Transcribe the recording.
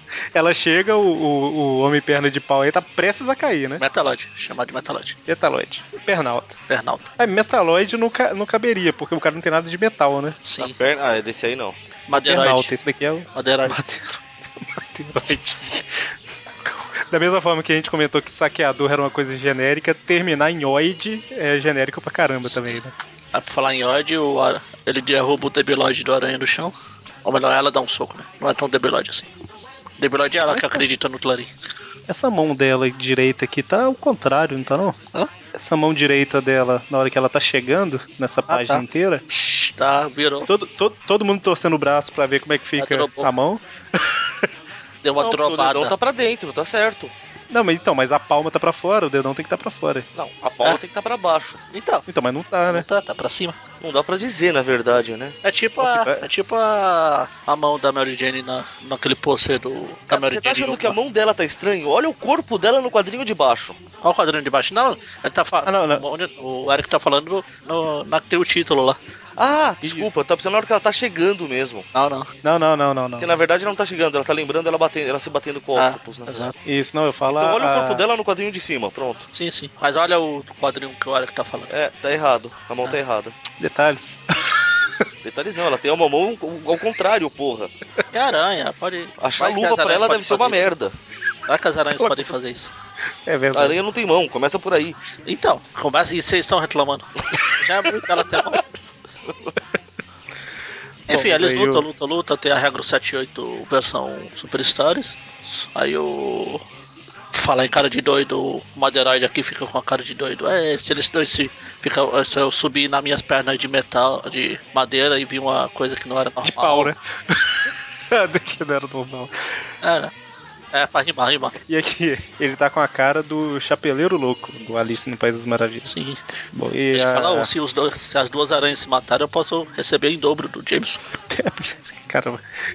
Ela chega, o, o, o homem perna de pau aí tá prestes a cair, né? Metaloid, chamado de Metaloid. Metaloid. Pernalta. Bernaldo. É, Metaloid não, ca- não caberia, porque o cara não tem nada de metal, né? A Sim, perna. Ah, é desse aí não. Madeiroid. Pernalta, esse daqui é o Madeiroid. Mateiro- Materoid. Da mesma forma que a gente comentou que saqueador era uma coisa genérica, terminar em oid é genérico pra caramba também, né? Aí, Ah, pra falar em ódio, o Ara- ele derruba o debilóide do aranha no chão. Ou melhor, ela dá um soco, né? Não é tão debilóide assim. Debilóide é ela que acredita no Clarim. Essa mão dela direita aqui tá ao contrário, não tá não? Hã? Essa mão direita dela, na hora que ela tá chegando, nessa página tá. inteira, Psh, Tá, virou. Todo, todo, todo mundo torcendo o braço pra ver como é que fica Ela dropou. a mão. Deu uma não, porque O dedão trovada. tá pra dentro, tá certo. Não, mas então, mas a palma tá pra fora, o dedão tem que tá pra fora. Não, a palma É. tem que estar tá pra baixo. Então, Então, mas não tá, né? tá, tá pra cima. Não dá pra dizer, na verdade, né? É tipo Nossa, a, tá- é tipo a, a mão da Mary Jane na, naquele pôster do da Cara, Mary você tá Jane. achando no- que a mão dela tá estranha? Olha o corpo dela no quadrinho de baixo. Olha o quadrinho de baixo. Não, ele tá falando. Ah, não, não. O Eric tá falando no, na que tem o título lá. Ah, desculpa, tá precisando na hora que ela tá chegando mesmo. Não, não. Não, não, não, não, não. Porque na verdade ela não tá chegando, ela tá lembrando ela, batendo, ela se batendo com o Ah, octopus, né? Exato. Isso, não, eu ah, falo. Então olha a- o corpo dela no quadrinho de cima, pronto. Sim, sim. Mas olha o quadrinho que o Eric tá falando. É, tá errado. A mão tá errada. Detalhes. Detalhes não, ela tem uma mão ao contrário, porra. É aranha, pode. Achar vai que as luva pra aranhas ela podem deve ser uma fazer isso. merda. Vai que as aranhas podem fazer isso. É A verdade. aranha não tem mão, começa por aí. Então, começa e vocês estão reclamando. Já é muito ela ter uma- Enfim, Bom, eles daí lutam, o- lutam, lutam. Tem a regra 78 versão Super Stars. Aí o. Falar em cara de doido, o Maderoid aqui fica com a cara de doido. É, se eles dois se. Fica, se eu subir nas minhas pernas de metal, de madeira e vi uma coisa que não era normal. De pau, né? Do que não era normal. Era. É, pra rimar, rimar. E aqui, ele tá com a cara do Chapeleiro Louco, do Alice no País das Maravilhas. Sim. Bom, e Ele a- fala, "Oh, se, os dois, se as duas aranhas se matarem, eu posso receber em dobro do Jameson. Caramba.